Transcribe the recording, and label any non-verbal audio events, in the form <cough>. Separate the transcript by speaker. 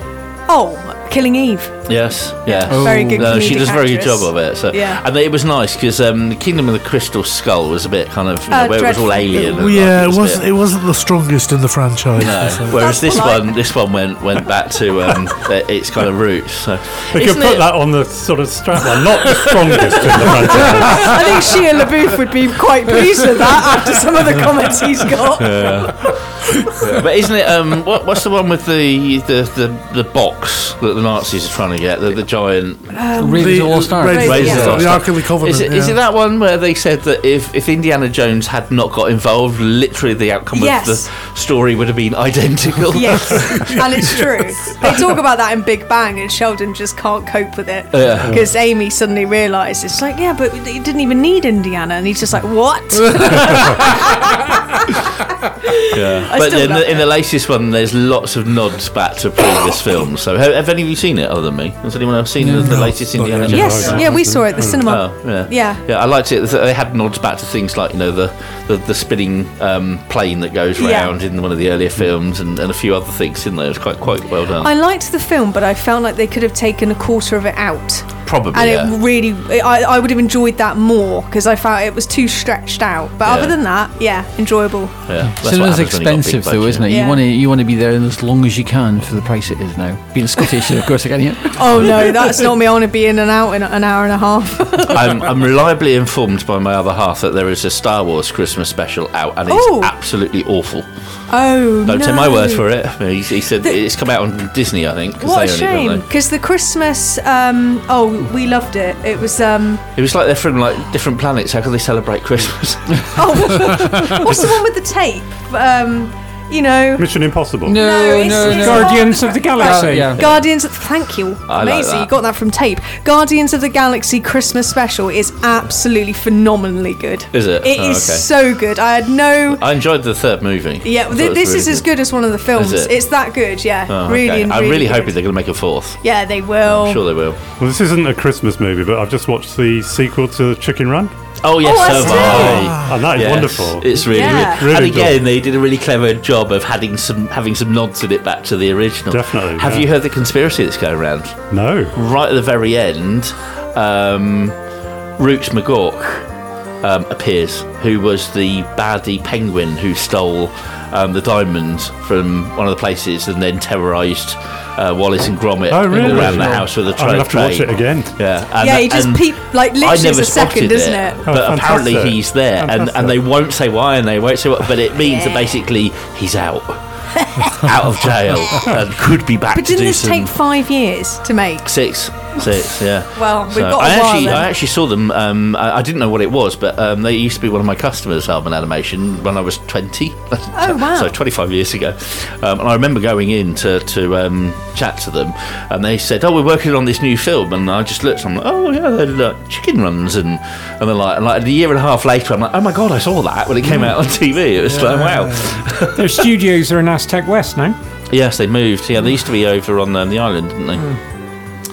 Speaker 1: oh, Killing Eve.
Speaker 2: Yes, yeah.
Speaker 1: Oh. Very good
Speaker 2: No, she
Speaker 1: comedic
Speaker 2: does a very good
Speaker 1: actress.
Speaker 2: job of it. So,
Speaker 1: Yeah.
Speaker 2: and it was nice because um, the Kingdom of the Crystal Skull was a bit kind of you know,
Speaker 1: Uh,
Speaker 2: where it was all
Speaker 1: dreadful.
Speaker 2: alien. and,
Speaker 3: Well,
Speaker 2: like,
Speaker 3: yeah,
Speaker 2: it
Speaker 3: it
Speaker 2: was a
Speaker 3: wasn't. It wasn't the strongest in the franchise.
Speaker 2: No,
Speaker 3: So-
Speaker 2: whereas this one, this one went went back to um, <laughs> its kind of roots. So
Speaker 4: We could
Speaker 2: Isn't
Speaker 4: put
Speaker 2: it-
Speaker 4: that on the sort of strapline. Not the strongest in the franchise.
Speaker 1: I think Shia LaBeouf would be quite pleased with that after some of the comments he's got.
Speaker 2: Yeah. but isn't it? Um, what, what's the one with the the, the the box that the Nazis are trying to get? The, the giant
Speaker 5: Um, Raiders of the Lost Ark.
Speaker 2: Raiders of
Speaker 5: Raiders,
Speaker 2: the
Speaker 5: yeah.
Speaker 2: Lost
Speaker 5: The
Speaker 2: Ark.
Speaker 5: Ark of the Covenant,
Speaker 2: Is it, is
Speaker 5: yeah.
Speaker 2: it that one where they said that if, if Indiana Jones had not got involved, literally the outcome
Speaker 1: Yes.
Speaker 2: of the story would have been identical? <laughs>
Speaker 1: Yes, <laughs> and it's true. They talk about that in Big Bang, and Sheldon just can't cope with it
Speaker 2: Yeah.
Speaker 1: because Amy suddenly realised it's like, yeah, but he didn't even need Indiana, and he's just like, what?
Speaker 2: Yeah.
Speaker 1: I
Speaker 2: But
Speaker 1: still
Speaker 2: in
Speaker 1: love
Speaker 2: the, in the latest one, there's lots of nods back to previous films. So have, have any of you seen it other than me? Has anyone else seen the, the latest Indiana Jones?
Speaker 1: yes, yeah, we saw it at the cinema.
Speaker 2: Oh, yeah.
Speaker 1: Yeah.
Speaker 2: I liked it. They had nods back to things like, you know, the, the, the spinning um, plane that goes
Speaker 1: Yeah.
Speaker 2: round in one of the earlier films and, and a few other things in there. It was quite, quite well done.
Speaker 1: I liked the film, but I felt like they could have taken a quarter of it out.
Speaker 2: Probably,
Speaker 1: And
Speaker 2: yeah.
Speaker 1: it really, I, I would have enjoyed that more because I felt it was too stretched out. But other
Speaker 5: Yeah.
Speaker 1: than that, yeah,
Speaker 2: <laughs>
Speaker 1: enjoyable.
Speaker 2: Yeah, that's what
Speaker 5: Cinema's
Speaker 2: happens when you've got big
Speaker 5: expensive though,
Speaker 2: budget.
Speaker 5: isn't it?
Speaker 1: Yeah.
Speaker 5: You want to you want to be there as long as you can for the price it is now. Being Scottish, of course, I can yeah.
Speaker 1: Oh no, that's not me. I want to be in and out in an hour and a half. <laughs>
Speaker 2: I'm, I'm reliably informed by my other half that there is a Star Wars Christmas special out and it's
Speaker 1: Oh.
Speaker 2: absolutely awful.
Speaker 1: Oh,
Speaker 2: Don't
Speaker 1: no.
Speaker 2: take my word for it. He, he said it's come out on Disney, I think. 'cause
Speaker 1: What a
Speaker 2: they own it, don't
Speaker 1: shame! Because the Christmas, um, oh, we loved it. It was, um,
Speaker 2: they? It was like they're from like different planets. How can they celebrate Christmas? <laughs>
Speaker 1: oh, <laughs> what's the one with the tape? Um, you know,
Speaker 4: Mission Impossible.
Speaker 1: No, No, it's- no, it's no.
Speaker 6: Guardians of the
Speaker 5: Uh,
Speaker 6: Galaxy.
Speaker 2: <laughs>
Speaker 1: Guardians. Of, thank you,
Speaker 6: I like
Speaker 1: amazing.
Speaker 6: that.
Speaker 1: You got that from tape. Guardians of the Galaxy Christmas special is absolutely phenomenally good.
Speaker 2: Is it?
Speaker 1: It is
Speaker 2: Oh, okay.
Speaker 1: so good. I had no.
Speaker 2: I enjoyed the third movie. I
Speaker 1: Yeah,
Speaker 2: thought
Speaker 1: th-
Speaker 2: it was
Speaker 1: this
Speaker 2: really
Speaker 1: is as good as one of the films.
Speaker 2: Is it?
Speaker 1: It's that good. Yeah,
Speaker 2: Oh,
Speaker 1: really,
Speaker 2: okay.
Speaker 1: and
Speaker 2: I'm
Speaker 1: really.
Speaker 2: really
Speaker 1: good. Oh.
Speaker 2: hoping they're going to make a fourth.
Speaker 1: Yeah, they will.
Speaker 2: I'm sure they will.
Speaker 4: Well, this isn't a Christmas movie, but I've just watched the sequel to Chicken Run.
Speaker 2: Oh yes,
Speaker 1: Oh, I
Speaker 2: so
Speaker 1: see.
Speaker 2: have I.
Speaker 4: Ah, and that is
Speaker 2: Yes,
Speaker 4: wonderful.
Speaker 2: It's really,
Speaker 1: Yeah.
Speaker 2: really, and
Speaker 4: Really good.
Speaker 2: again they did a really clever job of having some having some nods in it back to the original.
Speaker 4: Definitely,
Speaker 2: Have
Speaker 4: yeah.
Speaker 2: you heard the conspiracy that's going around?
Speaker 4: No.
Speaker 2: Right at the very end, um, Roots McGawk um, appears, who was the baddie penguin who stole um, the diamonds from one of the places and then terrorised uh, Wallace and Gromit
Speaker 4: Oh, really?
Speaker 2: all around the house with a
Speaker 4: I'm
Speaker 2: train.
Speaker 4: gonna have to watch it again.
Speaker 2: Yeah, and-
Speaker 1: yeah, you just
Speaker 2: and-
Speaker 1: peep like literally
Speaker 2: I never
Speaker 1: it's a second,
Speaker 2: spotted
Speaker 1: is isn't it?
Speaker 2: But
Speaker 4: Oh,
Speaker 2: apparently
Speaker 4: fantastic.
Speaker 2: he's there, and, and they won't say why, and they won't say what. But it means that
Speaker 1: Yeah.
Speaker 2: basically he's
Speaker 1: <laughs>
Speaker 2: out, out of jail, and could be back
Speaker 1: But
Speaker 2: to
Speaker 1: didn't
Speaker 2: do
Speaker 1: this
Speaker 2: some
Speaker 1: take five years to make?
Speaker 2: six, six. Yeah.
Speaker 1: Well, we've got a
Speaker 2: I
Speaker 1: while
Speaker 2: actually,
Speaker 1: then.
Speaker 2: I actually saw them. Um, I, I didn't know what it was, but um, they used to be one of my customers, Harman Animation, when I was twenty.
Speaker 1: Oh, wow.
Speaker 2: <laughs> so twenty-five years ago, um, and I remember going in to to um, chat to them, and they said, "Oh, we're working on this new film," and I just looked, and I'm like, "Oh yeah, they did like chicken runs," and and they're like, and like a year and a half later, I'm like, "Oh my god, I saw that when it
Speaker 1: Hmm.
Speaker 2: came out on TV." It was like, "Wow."
Speaker 6: Their studios are in Aztec West now.
Speaker 2: Yes, they moved. Yeah, they used to be over on um, the island, didn't they?